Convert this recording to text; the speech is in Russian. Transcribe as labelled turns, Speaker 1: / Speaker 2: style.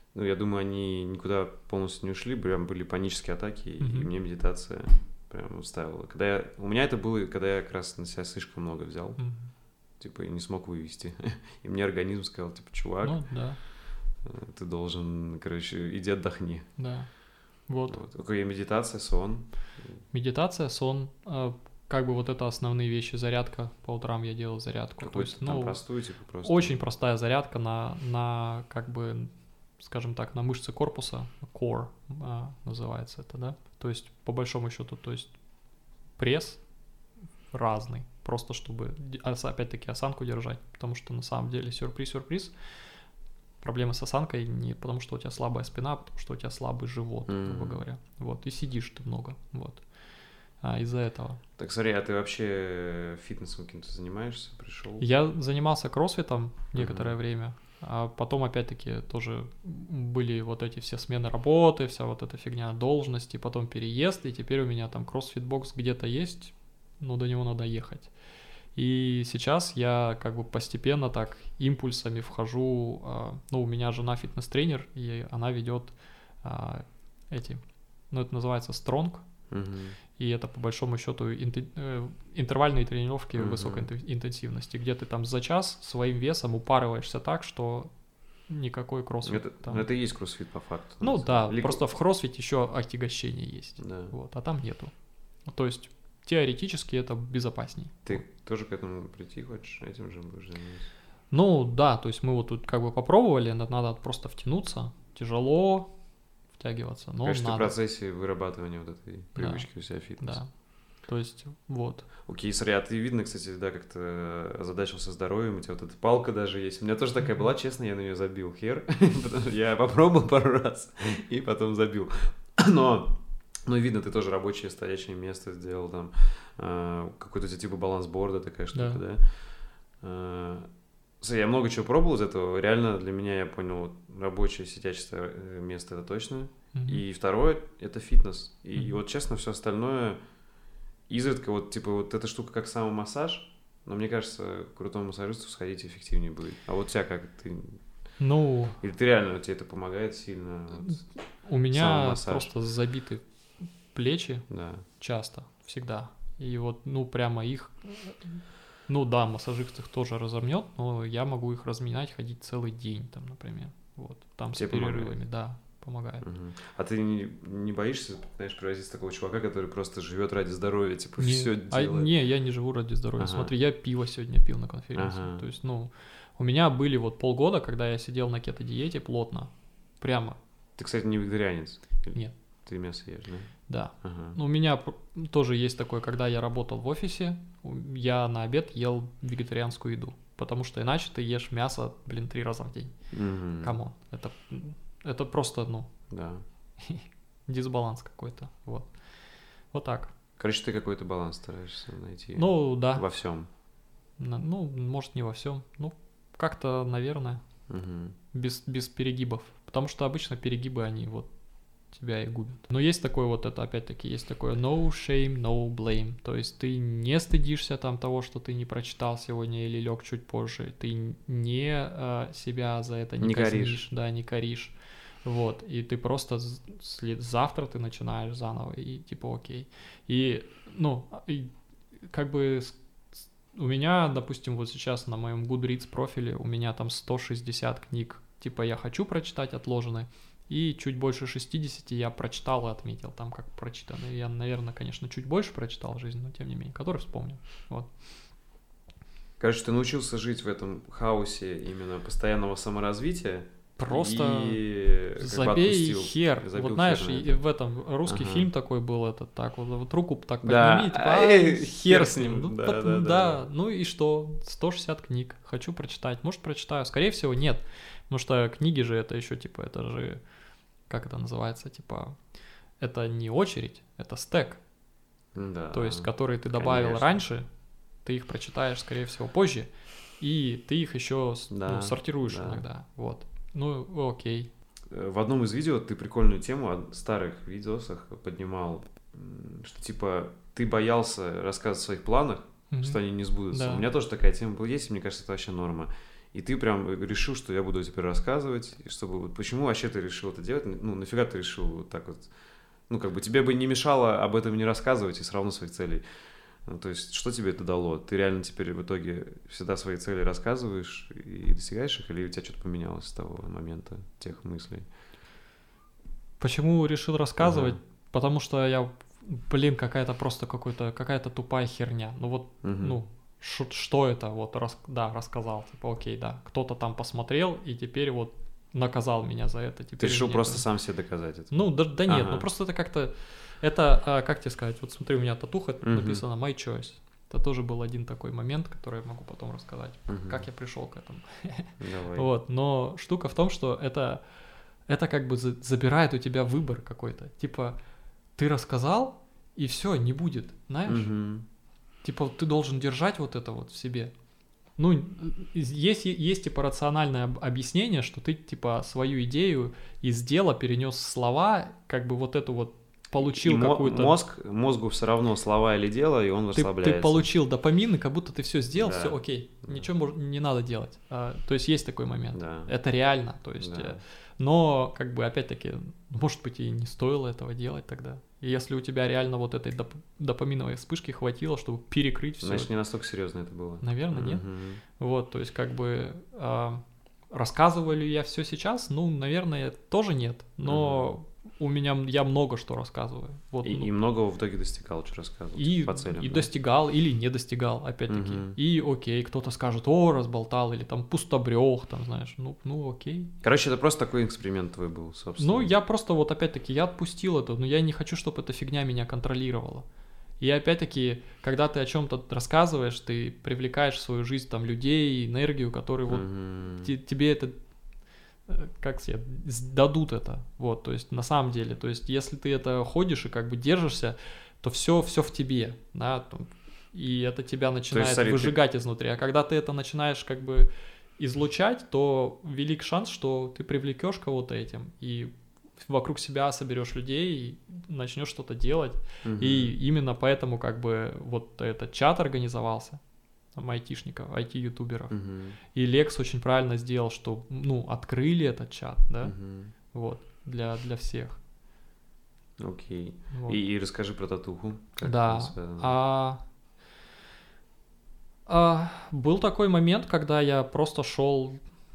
Speaker 1: ну, я думаю, они никуда полностью не ушли, прям были панические атаки, и
Speaker 2: Мгм.
Speaker 1: мне медитация прям устраивала. Когда я... У меня это было, когда я как раз на себя слишком много взял,
Speaker 2: Мгм.
Speaker 1: типа, и не смог вывести. И мне организм сказал, типа, чувак,
Speaker 2: Ну, да,
Speaker 1: э, ты должен, короче, иди отдохни.
Speaker 2: да. Вот.
Speaker 1: Вот. Окей, медитация, сон.
Speaker 2: Медитация, сон, э, как бы вот это основные вещи. Зарядка по утрам я делал зарядку. То
Speaker 1: Какую-то
Speaker 2: есть,
Speaker 1: там
Speaker 2: ну,
Speaker 1: простую, типа, просто.
Speaker 2: очень простая зарядка на, на как бы, скажем так, на мышцы корпуса, core а, называется это, да. То есть по большому счету, то есть пресс разный, просто чтобы опять-таки осанку держать, потому что на самом деле сюрприз-сюрприз. Проблема с осанкой не потому, что у тебя слабая спина, а потому что у тебя слабый живот, грубо
Speaker 1: Мгм.
Speaker 2: говоря. Вот, и сидишь ты много, вот. А, из-за этого.
Speaker 1: Так, смотри, а ты вообще фитнесом каким-то занимаешься? Пришел?
Speaker 2: Я занимался кроссфитом некоторое
Speaker 1: Мгм.
Speaker 2: время, а потом опять-таки тоже были вот эти все смены работы, вся вот эта фигня должности, потом переезд, и теперь у меня там кроссфит-бокс где-то есть, но до него надо ехать. И сейчас я как бы постепенно так импульсами вхожу, а, ну, у меня жена фитнес-тренер, и она ведет а, эти, ну, это называется стронг, И это по большому счету э, интервальные тренировки
Speaker 1: Мгм.
Speaker 2: высокой интен- интенсивности, где ты там за час своим весом упарываешься так, что никакой кроссфит.
Speaker 1: Это,
Speaker 2: там.
Speaker 1: это и есть кроссфит по факту.
Speaker 2: Ну да,
Speaker 1: деле.
Speaker 2: просто в кроссфите еще отягощение есть.
Speaker 1: Да.
Speaker 2: Вот, а там нету. То есть теоретически это безопасней.
Speaker 1: Ты тоже к этому прийти хочешь? Этим же будешь заниматься?
Speaker 2: Ну да, то есть мы вот тут как бы попробовали, на- надо просто втянуться. Тяжело втягиваться, но
Speaker 1: Конечно, ты в
Speaker 2: надо.
Speaker 1: процессе вырабатывания вот этой привычки у себя фитнеса.
Speaker 2: Да. То есть вот.
Speaker 1: Окей, смотри, а ты видно, кстати, да, как-то озадачился здоровьем, у тебя вот эта палка даже есть. У меня тоже такая была, честно, я на нее забил хер. Я попробовал пару раз и потом забил. Но, ну, видно, ты тоже рабочее стоячее место сделал там. э, Какой-то типа балансборда такая штука,
Speaker 2: Да.
Speaker 1: да? Я много чего пробовал из этого. Реально для меня, я понял, рабочее сидячее э, место это точно.
Speaker 2: Мгм.
Speaker 1: И второе это фитнес. И
Speaker 2: Мгм.
Speaker 1: вот честно, все остальное изредка вот типа вот эта штука как самомассаж, но мне кажется, к крутому массажисту сходить эффективнее будет. А вот тебя как ты
Speaker 2: Ну,
Speaker 1: или ты реально тебе это помогает сильно? Вот,
Speaker 2: У меня просто забиты плечи
Speaker 1: да.
Speaker 2: часто, всегда. И вот, ну, прямо их... Ну да, массажист их тоже разомнет, но я могу их разминать, ходить целый день там, например. Вот, там
Speaker 1: Тебе
Speaker 2: с
Speaker 1: помогает?
Speaker 2: перерывами, да, помогает.
Speaker 1: Мгм. А ты не, не боишься, знаешь, превратиться такого чувака, который просто живет ради здоровья, типа
Speaker 2: Не-
Speaker 1: все
Speaker 2: а,
Speaker 1: делает?
Speaker 2: не, я не живу ради здоровья.
Speaker 1: Ага.
Speaker 2: Смотри, я пиво сегодня пил на конференции.
Speaker 1: Ага.
Speaker 2: То есть, ну, у меня были вот полгода, когда я сидел на кето-диете плотно. Прямо,
Speaker 1: Ты, кстати, не вегетарианец?
Speaker 2: Нет.
Speaker 1: Ты мясо ешь, да?
Speaker 2: да.
Speaker 1: Ага.
Speaker 2: Ну, у меня тоже есть такое, когда я работал в офисе, я на обед ел вегетарианскую еду. Потому что иначе ты ешь мясо, блин, три раза в день.
Speaker 1: Мгм.
Speaker 2: Камон. Это, это просто, ну,
Speaker 1: Да.
Speaker 2: дисбаланс какой-то. Вот. Вот так.
Speaker 1: Короче, ты какой-то баланс стараешься найти.
Speaker 2: Ну, да.
Speaker 1: Во всем.
Speaker 2: Ну, может, не во всем. Ну, как-то, наверное, без, без перегибов. Потому что обычно перегибы, они вот тебя и губят. Но есть такое вот это, опять-таки, есть такое no shame, no blame. То есть ты не стыдишься там того, что ты не прочитал сегодня или лег чуть позже. Ты не э, себя за это не,
Speaker 1: Не
Speaker 2: казнишь,
Speaker 1: коришь.
Speaker 2: да, не коришь. Вот, и ты просто след- завтра ты начинаешь заново, и типа окей. И, ну, и как бы у меня, допустим, вот сейчас на моем Goodreads профиле у меня там 160 книг, типа я хочу прочитать отложены, и чуть больше 60 я прочитал и отметил там как прочитано. Я, наверное, конечно, чуть больше прочитал в жизни, но тем не менее, который вспомнил. Вот.
Speaker 1: Короче, ты научился жить в этом хаосе именно постоянного саморазвития.
Speaker 2: Просто
Speaker 1: и бы
Speaker 2: забей
Speaker 1: отпустил.
Speaker 2: хер.
Speaker 1: Забил
Speaker 2: вот знаешь,
Speaker 1: хер
Speaker 2: и в этом русский
Speaker 1: Ага.
Speaker 2: фильм такой был этот, так вот, вот руку так
Speaker 1: Да.
Speaker 2: подними, типа,
Speaker 1: А,
Speaker 2: «А,
Speaker 1: э,
Speaker 2: хер с ним. Ну,
Speaker 1: Да,
Speaker 2: пот-
Speaker 1: да,
Speaker 2: да,
Speaker 1: да.
Speaker 2: ну и что? 160 книг. Хочу прочитать. Может, прочитаю. Скорее всего, нет. Потому что книги же это еще, типа, это же, как это называется, типа, это не очередь, это стек.
Speaker 1: Да.
Speaker 2: То есть, которые ты добавил
Speaker 1: конечно.
Speaker 2: раньше, ты их прочитаешь, скорее всего, позже. и ты их еще
Speaker 1: Да,
Speaker 2: ну, сортируешь
Speaker 1: да.
Speaker 2: иногда. Вот. Ну, окей.
Speaker 1: Э, В одном из видео ты прикольную тему о старых видосах поднимал, что типа ты боялся рассказывать о своих планах,
Speaker 2: Мгм.
Speaker 1: что они не сбудутся.
Speaker 2: Да.
Speaker 1: У меня тоже такая тема была есть, и мне кажется, это вообще норма. И ты прям решил, что я буду теперь рассказывать, и чтобы вот почему вообще ты решил это делать? Ну, нафига ты решил вот так вот? Ну, как бы тебе бы не мешало об этом не рассказывать и все равно своих целей. Ну, то есть, что тебе это дало? Ты реально теперь в итоге всегда свои цели рассказываешь и достигаешь их, или у тебя что-то поменялось с того момента, тех мыслей?
Speaker 2: Почему решил рассказывать?
Speaker 1: Ага.
Speaker 2: Потому что я, блин, какая-то просто какой-то, какая-то тупая херня. Ну вот,
Speaker 1: Мгм.
Speaker 2: ну, что это? Вот, рас- да, рассказал. Типа, окей, да. Кто-то там посмотрел и теперь вот наказал меня за это.
Speaker 1: Ты
Speaker 2: Теперь
Speaker 1: решил
Speaker 2: мне
Speaker 1: просто
Speaker 2: это-
Speaker 1: сам себе доказать это?
Speaker 2: Ну, да, да нет,
Speaker 1: Ага.
Speaker 2: ну просто это как-то... Это, а, как тебе сказать, вот смотри, у меня татуха
Speaker 1: Мгм.
Speaker 2: написано «My choice». Это тоже был один такой момент, который я могу потом рассказать,
Speaker 1: Мгм.
Speaker 2: как я пришел к этому.
Speaker 1: Давай.
Speaker 2: Вот, но штука в том, что это, это как бы за- забирает у тебя выбор какой-то. Типа, ты рассказал, и все, не будет, знаешь?
Speaker 1: Мгм.
Speaker 2: Типа, ты должен держать вот это вот в себе. Ну, есть, есть типа рациональное об- объяснение, что ты типа свою идею из дела перенес в слова, как бы вот эту вот получил
Speaker 1: И
Speaker 2: какую-то...
Speaker 1: Мозг, мозгу все равно слова или дело, и он
Speaker 2: ты,
Speaker 1: расслабляется.
Speaker 2: ты получил допамин, и как будто ты все сделал,
Speaker 1: Да.
Speaker 2: все окей,
Speaker 1: Да.
Speaker 2: ничего не надо делать. А, то есть есть такой момент.
Speaker 1: Да.
Speaker 2: Это реально, то есть,
Speaker 1: Да.
Speaker 2: э, но как бы опять-таки, может быть и не стоило этого делать тогда. И если у тебя реально вот этой доп- допаминовой вспышки хватило, чтобы перекрыть все,
Speaker 1: Значит, не настолько серьезно это было.
Speaker 2: наверное, нет.
Speaker 1: Мгм.
Speaker 2: Вот, то есть как бы а, рассказываю ли я все сейчас? Ну, наверное, тоже нет. Но у меня я много что рассказываю. Вот,
Speaker 1: И,
Speaker 2: ну,
Speaker 1: и многого в итоге достигал, что рассказывал.
Speaker 2: и,
Speaker 1: по целям.
Speaker 2: и
Speaker 1: да?
Speaker 2: достигал или не достигал, опять-таки.
Speaker 1: Мгм.
Speaker 2: И окей, кто-то скажет, о, разболтал, или там пустобрех, там, знаешь, ну, ну окей.
Speaker 1: Короче, это просто такой эксперимент твой был, собственно.
Speaker 2: Ну, я просто вот опять-таки, я отпустил это, но я не хочу, чтобы эта фигня меня контролировала. И опять-таки, когда ты о чем-то рассказываешь, ты привлекаешь в свою жизнь там людей, энергию, которые вот
Speaker 1: Мгм.
Speaker 2: те- тебе это как сказать, дадут это. Вот, то есть на самом деле, то есть если ты это ходишь и как бы держишься, то все, все в тебе, да, и это тебя начинает
Speaker 1: смотри, ты-
Speaker 2: выжигать изнутри. А когда ты это начинаешь как бы излучать, то велик шанс, что ты привлекешь кого-то этим и вокруг себя соберешь людей и начнешь что-то делать.
Speaker 1: Мгм.
Speaker 2: И именно поэтому как бы вот этот чат организовался там, айтишников, IT-ютуберов.
Speaker 1: Мгм.
Speaker 2: И Лекс очень правильно сделал, что, ну, открыли этот чат, да,
Speaker 1: Мгм.
Speaker 2: вот, для, для всех.
Speaker 1: Окей.
Speaker 2: Вот.
Speaker 1: И, и расскажи про татуху. как
Speaker 2: Да. А, а, был такой момент, когда я просто шел